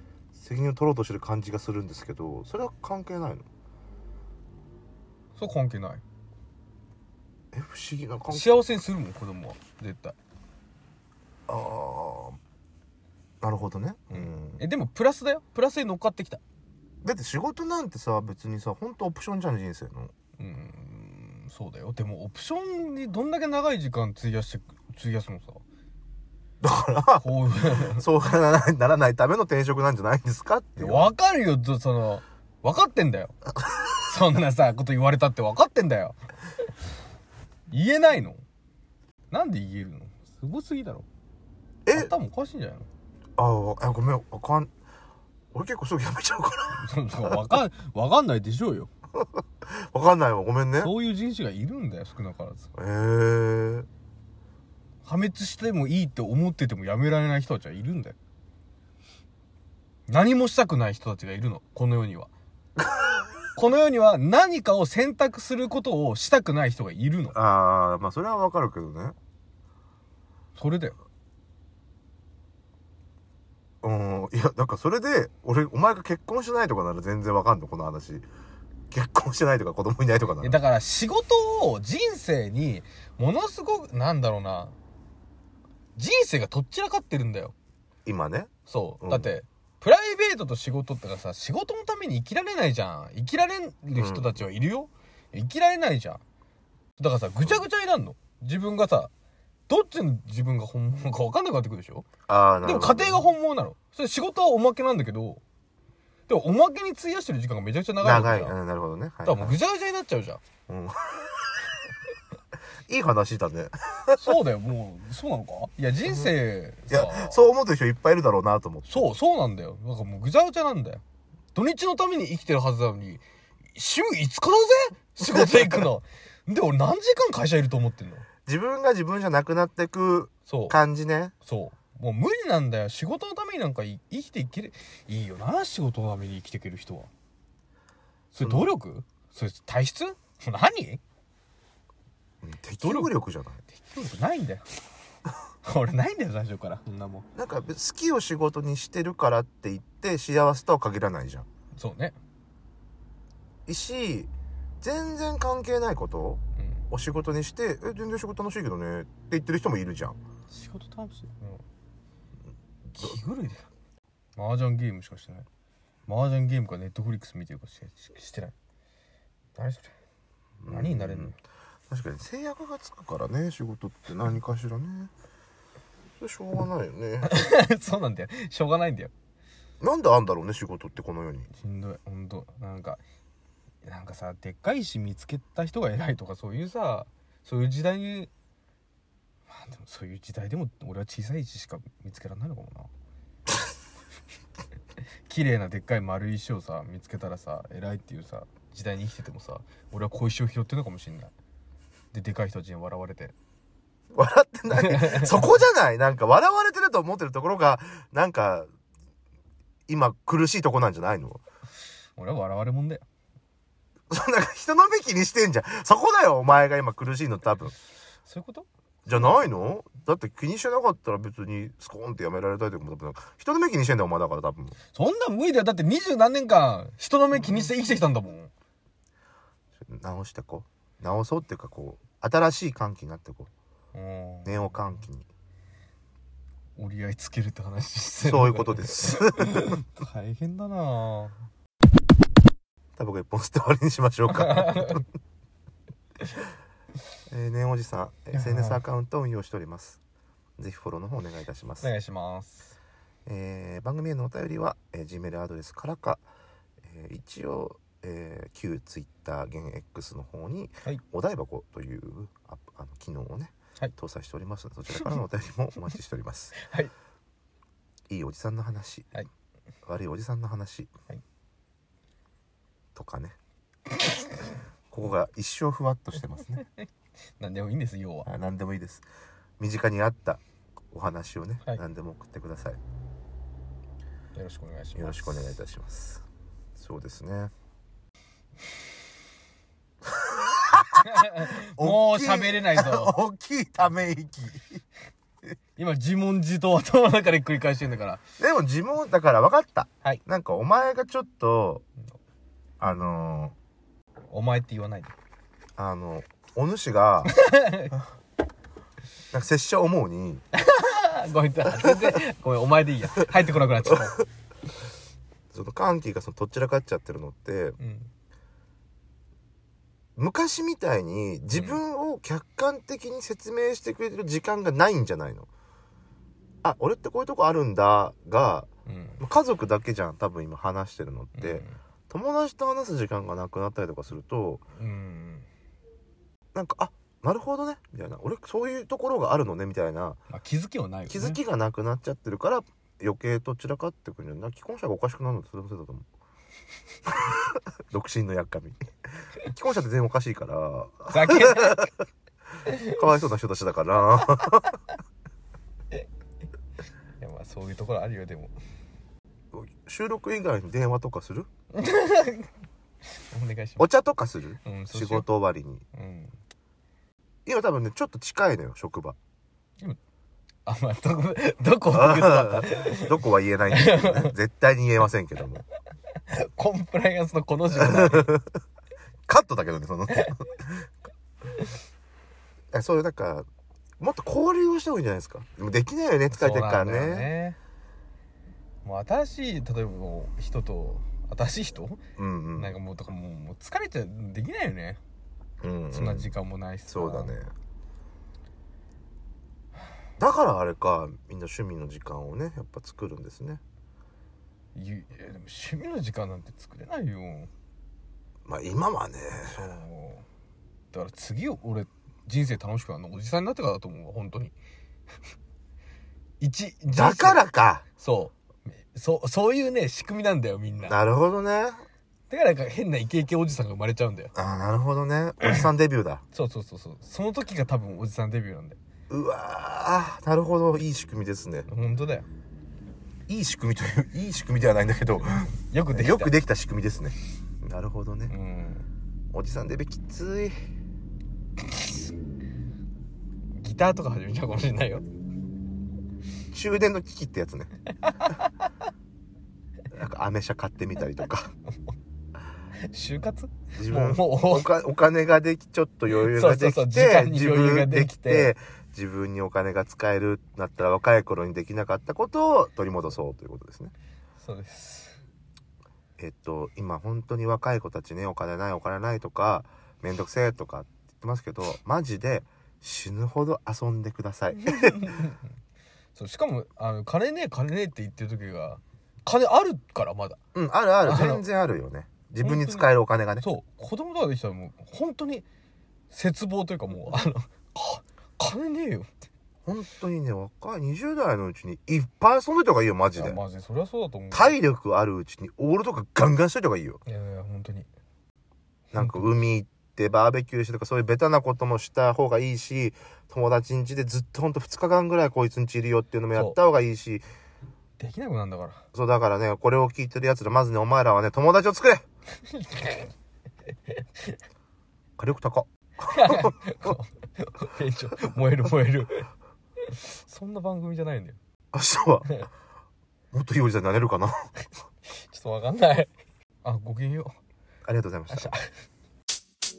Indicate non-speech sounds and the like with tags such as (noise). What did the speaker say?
責任を取ろうとしてる感じがするんですけどそれは関係ないのそう関係ない。え不思議な関係幸せにするもん、子供は。絶対。ああなるほどね、ううんん、え、でもプラスだよ。プラスに乗っかってきた。だって仕事なんてさ別にさ本当オプションじゃん人生の (laughs) うーん、そうだよ。でも、オプションにどんだけ長い時間費やして、費やすのさ。だかこうらそうならないならないための転職なんじゃないんですかっていう (laughs) わかるよ、とその、わかってんだよ。 (laughs) そんなさ、こと言われたってわかってんだよ。言えないのなんで言えるのすごすぎだろ。え頭おかしいんじゃないのああごめんわかん俺結構すぐやめちゃうか (laughs) わかんわかんないでしょうよら (laughs) わかんないわごめんねそういう人種がいるんだよ少なからずえー、破滅してもいいって思っててもやめられない人たちはいるんだよ何もしたくない人たちがいるのこの世にはこの世には何かを選択することをしたくない人がいるのああまあそれはわかるけどねそれだようんいやなんかそれで俺お前が結婚しないとかなら全然わかんのこの話結婚してないとか子供いないとかなえらだから仕事を人生にものすごくなんだろうな人生がとっちらかってるんだよ今ねそう、うんだってプライベートと仕事ってかさ仕事のために生きられないじゃん生きられる人たちはいるよ、生きられないじゃんだからさぐちゃぐちゃになるの自分がさどっちの自分が本物か分かんなくなってくるでしょああなでるもほど家庭が本物なのそれ仕事はおまけなんだけどでもおまけに費やしてる時間がめちゃくちゃ長いわけ長いじゃんうんなるほどね、はだいからもうぐちゃぐちゃになっち (laughs) ゃうじゃんいい話だねそうだよ、もう、そうなのかいや、人生いさ、やそう思ってる人いっぱいいるだろうなと思ってそう、そうなんだよ。なんかもうぐちゃぐちゃなんだよ。土日のために生きてるはずなのに、週5日だぜ仕事行く (laughs) の。で、俺何時間会社いると思ってんの自分が自分じゃなくなってくそう。感じねそう。もう無理なんだよ。仕事のためになんかい生きていける。いいよな、仕事のために生きていける人は。それ努力、それ体質何うん適応力じゃない努力ないん (laughs) だよ。俺ないんだよ、最初から。そんなもん。なんか好きを仕事にしてるからって言って幸せとは限らないじゃんそうね。いし全然関係ないことうん。を仕事にして「え全然仕事楽しいけどね」って言ってる人もいるじゃん仕事楽しい気狂いだよ麻雀ゲームしかしてない麻雀ゲームかネットフリックス見てるかしししてない何それ何になれんのうん確かに制約がつくからね仕事って何かしらねそれしょうがないよね (laughs) (laughs) そうなんだよしょうがないんだよなんであんだろうね仕事ってこの世にしんどいほんとなんかなんかさでっかい石見つけた人が偉いとかそういうさそういう時代にまあでもそういう時代でも俺は小さい石しか見つけられないのかもな綺麗なでっかい丸い石をさ見つけたらさ偉いっていうさ時代に生きててもさ俺は小石を拾ってるのかもしんないででかい人たちに笑われて笑ってないそこじゃないなんか笑われてると思ってるところがなんか今苦しいとこなんじゃないの (laughs) 俺は笑われもんだよそんな人の目気にしてんじゃんそこだよお前が今苦しいの多分そういうことじゃないのだって気にしてなかったら別にスコーンってやめられたいとかも多分人の目気にしてんだよお前だから多分そんなん無理だよだって二十何年間人の目気にして生きてきたんだもん直してこう直そうっていうかこう新しい歓喜になってこうんうネオ歓喜に折り合いつけるって話してるそういうことです大変だなぁタバコ一本吸って終わりにしましょうかえー、ねんおじさんえー SNS アカウントを運用しておりますぜひフォローの方お願いいたしまおす、願いしますえー番組へのお便りは、えー Gmail アドレスからか、えー一応、えー旧 Twitter 現 X の方に、はいお台箱というアップあの機能をね、はい搭載しておりますのでそちらからのお便りもお (laughs) 待ちしております、はいいいおじさんの話、はい悪いおじさんの話、はいとかねここが一生ふわっとしてます (laughs) ね何でもいいんです要はあ何でもいいです身近にあったお話をね、はい何でも送ってくださいよろしくお願いしますよろしくお願いいたします。そうですね。 (laughs) もう喋れないぞ大きいため息。今自問自答頭の中で繰り返してんだからでも自分だから分かった。はいなんかお前がちょっとあのお前って言わないでーあのお主 (laughs) がなんか拙者思うにあごめん全然ごめんお前でいいや入ってこなくなっちゃったその歓喜がそのとっちらかっちゃってるのってうん昔みたいに自分を客観的に説明してくれてる時間がないんじゃないのあ俺ってこういうとこあるんだがうん家族だけじゃん多分今話してるのって、うん友達と話す時間がなくなったりとかするとうんなんかあなるほどねみたいな俺そういうところがあるのねみたいなまあ気づきはないよね気づきがなくなっちゃってるから余計と散らかってくるんじゃない既婚者がおかしくなるのってそれのせいだと思う独身のやっかみ既婚者って全員おかしいからざけんなかわいそうな人たちだからいやまあそういうところあるよでも収録以外に電話とかするお願いしまお茶とかするす、うん、そう仕しよう事終わりにうん今多分ねちょっと近いのよ職 (laughs) 場あまあどこどこを送ったんだ (laughs) どこは言えないんですけど (laughs) ね絶対に言えませんけどもコンプライアンスのこの字がないカットだけどねそ (laughs) のあそういうなんかもっと交流をした方がいいんじゃないですかでもできないよね疲れてるからねそうなんだよもう新しい例えばもう人と新しい人、うんうんなんかもうとかもうもう疲れちゃできないよねうんうんそんな時間もないしさそうだねだからあれかみんな趣味の時間をねやっぱ作るんですねゆいやでも趣味の時間なんて作れないよまあ今はねそうだから次俺人生楽しくなるのおじさんになってからだと思うわ (laughs) 本当に一人生だからかそうそうそういうね仕組みなんだよみんなだかなるほどねらなんか変なイケイケおじさんが生まれちゃうんだよあーなるほどねおじさんデビューだそうそうそうそうその時が多分おじさんデビューなんだようわーなるほどいい仕組みですね本当だよいい仕組みといういい仕組みではないんだけどよくできたよくできた仕組みですねなるほどねうんおじさんデビきついギターとか始めちゃうかもしれないよ終電の危機ってやつ (laughs) ねなんかアメ車買ってみたりとか就活自分もうもうお (laughs) かお金ができちょっと余裕がでそうそうそうき時て間に自余裕が分ででききてて自分にお金が使えるなったら若い頃にできなかったことを取り戻そうということですねそうですえっと今本当に若い子たちねお金ないお金ないとかめんどくせえとかって言ってますけどマジで死ぬほど遊んでくださ (laughs) い (laughs) そうしかもあの金ねえ金ねえって言ってる時が金あるからまだうんあるあるあの全然あるよね自分に使えるお金がねそう子供とかできたらもう本当に絶望というかもうあのか金ねえよって本当にね若い20代のうちにいっぱい遊んでた方がいいよマジいでやマジでそりゃそうだと思う体力あるうちにオールとかガンガンしといた方がいいよいやいや本当になんか海行ってバーベキューしてとかそういうベタなこともした方がいいし友達ん家でずっとほんと2日間ぐらいこいつん家いるよっていうのもやった方がいいしできなくなんだから (laughs) そうだからねこれを聞いてるやつらまずねお前らはね友達を作れ火力高店長燃える燃えるそんな番組じゃないんだよ明日はもっといいおじさんになれるかなちょっとわかんないあごきげんようありがとうございました